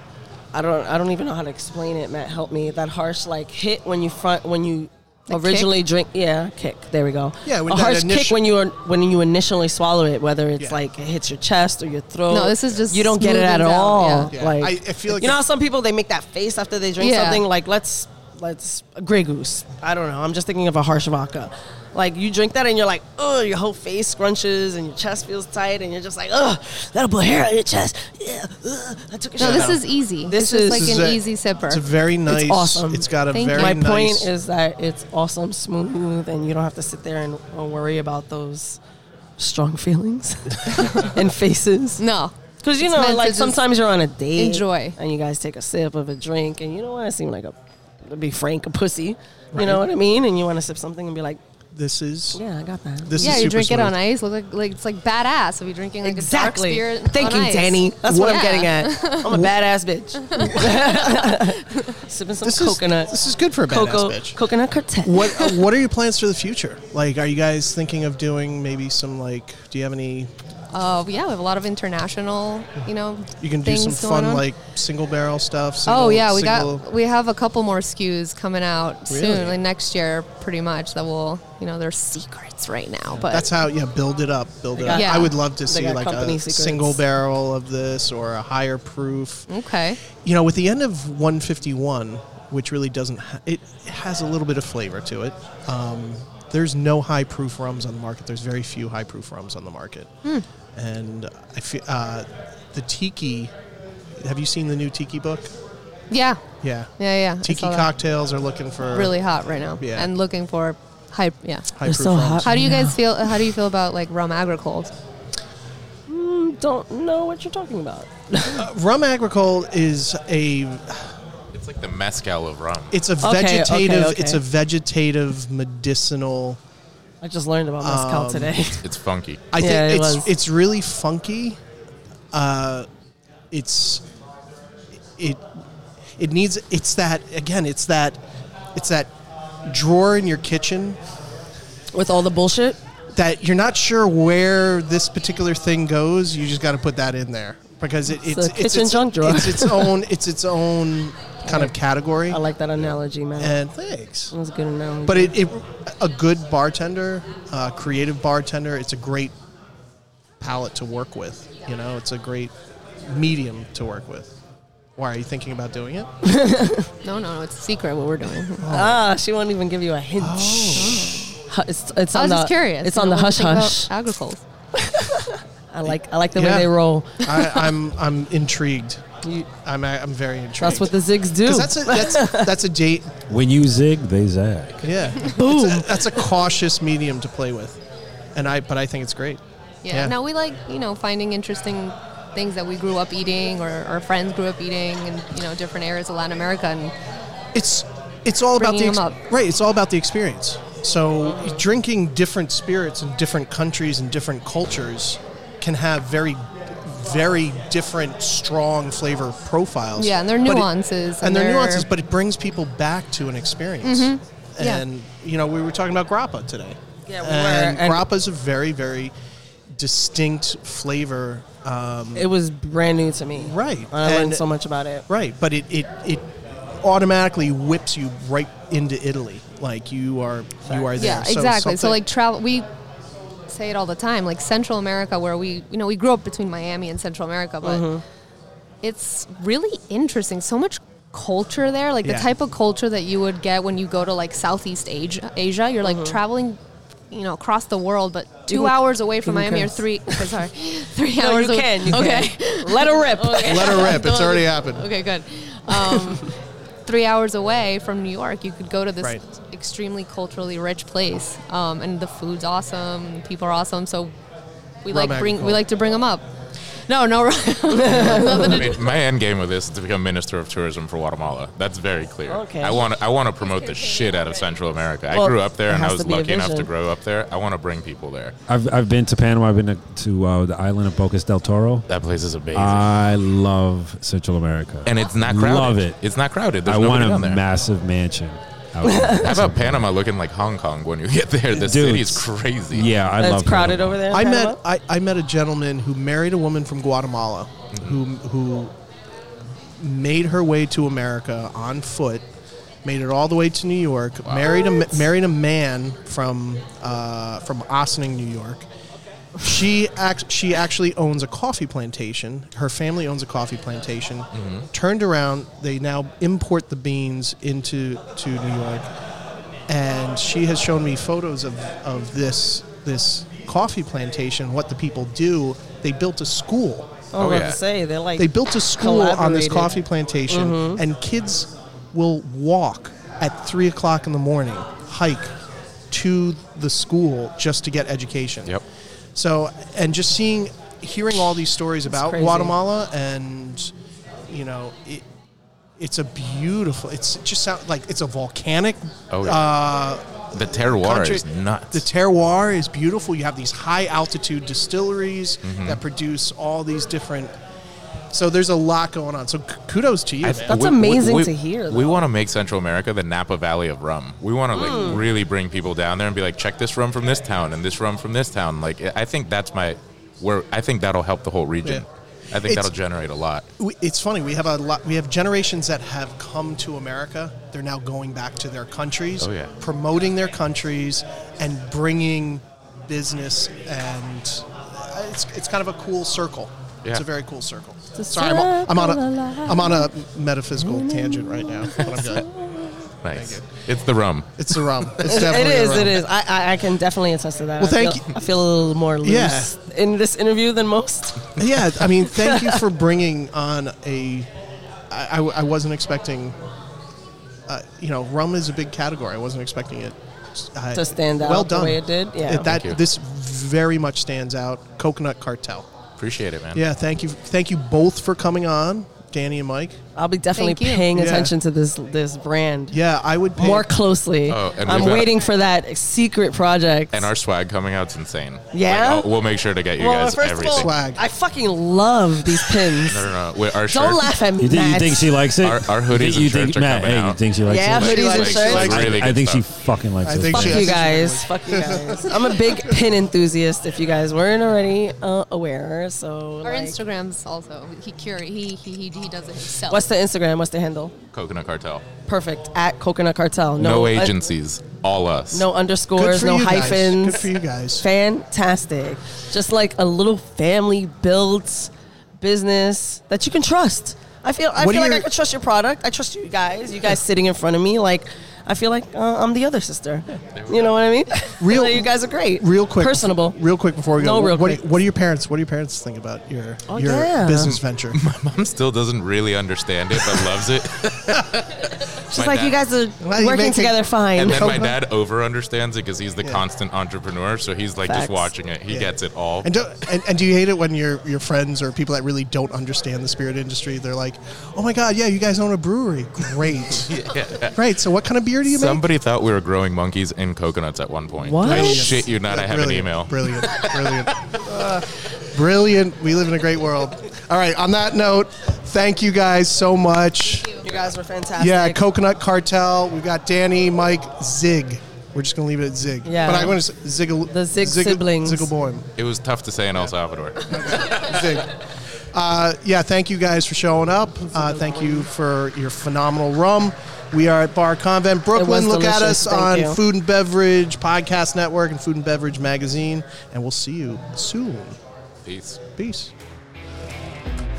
I don't. I don't even know how to explain it. Matt, help me. That harsh like hit when you front when you Like originally drink. Yeah, kick. There we go. Yeah, when a that harsh kick initial- when you are when you initially swallow it, whether it's Yeah. like it hits your chest or your throat. No, this is just you don't get it at smoothens out, all. yeah. Like I, I feel like you know, how some people they make that face after they drink Yeah. something. Like let's let's a Grey Goose. I don't know. I'm just thinking of a harsh vodka. Like you drink that and you're like, oh, your whole face scrunches and your chest feels tight and you're just like, oh, that'll put hair on your chest. Yeah, ugh, I took a No, shot. this is easy. This This, is- is like this is an a- easy sipper. It's a very nice. awesome. It's got a Thank you. very my nice. point is that it's awesome, smooth, and you don't have to sit there and uh, worry about those strong feelings and faces. no, Because you It's meant know, to like just sometimes you're on a date, enjoy. and you guys take a sip of a drink, and you don't want to seem like a, to be frank, a pussy. You know what I mean? And you want to sip something and be like, this is yeah, I got that. this yeah, is you super drink it on smooth. ice. Look like, like it's like badass if you're drinking like exactly. a dark spirit. Thank on you, ice. Danny. That's what, I'm Yeah. getting at. I'm a badass bitch. Sipping some This is coconut, This is good for a badass cocoa, bitch. coconut quartet. What uh, What are your plans for the future? Like, are you guys thinking of doing maybe some like? Do you have any? Uh, yeah, we have a lot of international, you know, You can do things some going fun on. like single barrel stuff. Single, oh yeah, we single- got we have a couple more SKUs coming out Really? soon, like next year, pretty much. That will, you know, they're secrets right now, but That's how yeah, build it up, build it up. got- I would love to they see got like a company secrets. single barrel of this or a higher proof. okay. You know, with the end of 151, which really doesn't, ha- it has a little bit of flavor to it. Um, there's no high proof rums on the market. There's very few high proof rums on the market. Hmm. And I feel uh, the tiki. Have you seen the new tiki book? Yeah, Yeah. yeah, yeah. I Tiki saw that. cocktails are looking for really hot right now, Yeah. and looking for hype. Yeah. high They're proof so rums. hot. How do you guys feel? How do you feel about like rum agricole? Don't know what you're talking about. Uh, rum agricole is a It's like the mezcal of rum. it's a okay, vegetative okay. it's a vegetative medicinal I just learned about mezcal Um, today. It's funky. I Yeah, it think it's was. it's really funky. Uh, it's it it needs it's that again it's that it's that drawer in your kitchen With all the bullshit, that you're not sure where this particular thing goes. You just got to put that in there because it, it's a kitchen junk drawer. It's its own it's its own kind of category. I like that analogy, man. and thanks. That was a good analogy. But it, it a good bartender, uh, creative bartender, it's a great palette to work with. You know, it's a great medium to work with. Why are you thinking about doing it? No, no, no. It's a secret what we're doing. ah, she won't even give you a hint. Oh. Hu- It's, it's I on was the, just curious. It's you on know, the what hush you think hush. about Agricole. I like I like the Yeah. way they roll. I, I'm I'm intrigued. You- I'm I'm very intrigued. that's what the zigs do. 'Cause that's a that's that's a date. When you zig, they zag. Yeah, boom. that's a cautious medium to play with, and I but I think it's great. Yeah. Yeah. Now we like you know finding interesting things that we grew up eating or our friends grew up eating, and you know different areas of Latin America. And it's it's all about the Bringing ex- 'em up. right. It's all about the experience. So drinking different spirits in different countries and different cultures can have very, very different strong flavor profiles. Yeah, and their But it- nuances and and their their- nuances, but it brings people back to an experience. Mm-hmm. Yeah. And you know, we were talking about grappa today. Yeah, we were, and and- grappa is a very, very distinct flavor. Um, it was brand new to me. Right. And I And- learned so much about it. Right, but it, it it automatically whips you right into Italy. Like you are you are there. yeah, exactly. So something- like travel, we say it all the time. Like Central America, where we you know we grew up between Miami and Central America, but Mm-hmm. it's really interesting. So much culture there, like Yeah. the type of culture that you would get when you go to like Southeast Asia. Asia, you're like Mm-hmm. traveling. You know, across the world, but two hours away from even Miami, or curse. three. oh, Sorry, three No, hours. you away. can. You okay. Can. Let her rip. let her rip. It's already happened. Okay, good. Um, three hours away from New York, you could go to this Right. extremely culturally rich place, um, and the food's awesome. People are awesome, so we Rum like bring Agricole. we like to bring them up. No, no. Nothing to I mean, my end game with this is to become minister of tourism for Guatemala. That's very clear. Okay. I want to. I want to promote the shit out of Central America. Well, I grew up there, it and I has was to be a lucky enough to vision. grow up there. I want to bring people there. I've, I've been to Panama. I've been to, to uh, the island of Bocas del Toro. That place is amazing, I love Central America. Uh, and it's not crowded. love it. It's not crowded. There's I nobody want a down there. massive mansion. out there. How about Panama looking like Hong Kong when you get there? The Dude. city is crazy. yeah, I And love it's crowded Panama. over there. in I Panama? met I, I met a gentleman who married a woman from Guatemala who who made her way to America on foot, made it all the way to New York, married a ma- married a man from uh, from Ossining, New York. She act, she actually owns a coffee plantation. Her family owns a coffee plantation. Turned around, they now import the beans into to New York and she has shown me photos of, of this this coffee plantation. What the people do, they built a school. I was Oh, about yeah. to say they're like They built a school on this Collaborated. Mm-hmm. coffee plantation, and kids will walk at three o'clock in the morning, hike to the school just to get education. Yep. So, and just seeing, hearing all these stories about crazy. Guatemala, and you know, it, it's a beautiful. It's just sound, like it's a volcanic Oh, yeah. the terroir Uh, country- is nuts. The terroir is beautiful. You have these high altitude distilleries Mm-hmm. that produce all these different. So there's a lot going on. So k- kudos to you. I- man. That's amazing to hear, We though. want to make Central America the Napa Valley of rum. We want to like Hmm. really bring people down there and be like, check this rum from this town and this rum from this town. Like, I I think that's my where I think that'll help the whole region. I think It's- that'll generate a lot. We- it's funny. We have a lot. We have generations that have come to America. They're now going back to their countries, Oh, yeah. promoting their countries, and bringing business. And uh, it's it's kind of a cool circle. It's Yeah. a very cool circle. a Sorry, I'm, on- I'm on circle a I'm on a metaphysical tangent right now. But I'm good. Nice. It's the rum. It's the rum. It's It definitely the is. rum. It is. I, I, I can definitely attest to that. Well, I thank feel, you. I feel a little more loose Yeah. in this interview than most. yeah, I mean, thank you for bringing on a. I, I, I wasn't expecting. Uh, you know, rum is a big category. I wasn't expecting it uh, To stand out Well the done. way it did, yeah. that Thank you. this very much stands out. Coconut Cartel. Appreciate it, man. Yeah, thank you, thank you both for coming on, Danny and Mike. I'll be definitely Thank you. paying Yeah. attention to this this brand Yeah, I would pay more closely. Oh, and I'm we've got- waiting for that secret project. And our swag coming out's insane. Yeah? Like, I'll- we'll make sure to get you well, guys first everything. of all, Swag. I fucking love these pins. no, no, no. Wait, our Don't shirts- laugh at me. You, thi- you think she likes it? Our- our You hoodies think- and you think, shirts are Matt, coming hey, you out. think she likes Yeah, it? hoodies and Like, shirts. like, I- really I good think she stuff. fucking likes I it. think Fuck she- you Yes, guys. Fuck you guys. I'm a big pin enthusiast. If you guys weren't already uh, aware, so Our like- Instagrams also. He curate. He he he, he does it himself. What's the Instagram? What's the handle? Coconut Cartel. Perfect at Coconut Cartel. No, un- agencies. all us. no underscores. for No you guys. hyphens. Good for you guys. Fantastic. Just like a little family built business that you can trust. I feel. I What feel are like I your- can trust your product. I trust you guys. You guys sitting in front of me, like. I feel like uh, I'm the other sister. You know what I mean? Real- you guys are great. Real quick, personable. Real quick before we go, No, real what, do- quick. Oh, what do your parents? What do your parents think about your your yeah. business venture? Mom still doesn't really understand it, but loves it. She's like, you guys are Well, you working make it- together fine. And then my dad over understands it because he's the constant entrepreneur. So he's like Facts. just watching it. He Yeah. gets it all. And, don't, and and do you hate it when your your friends or people that really don't understand the spirit industry, they're like, "Oh my God, yeah, you guys own a brewery, great, great." So what kind of beer do you Somebody thought we were growing monkeys in coconuts at one point. What? I Brilliant. shit you not. make? I have brilliant, an email. Brilliant, brilliant, Uh, brilliant. We live in a great world. All right. On that note, thank you guys so much. You guys were fantastic. Yeah, Coconut Cartel. We've got Danny, Mike, Zig. We're just gonna leave it at Zig. Yeah. But I'm gonna s- Zig The Zig siblings. Ziggleborn. It was tough to say in El Salvador. Zig. Uh, yeah, thank you guys for showing up. Uh, thank you for your phenomenal rum. We are at Bar Convent Brooklyn. Look at delicious. us Thank on you. Food and Beverage Podcast Network and Food and Beverage Magazine, and we'll see you soon. Peace. Peace.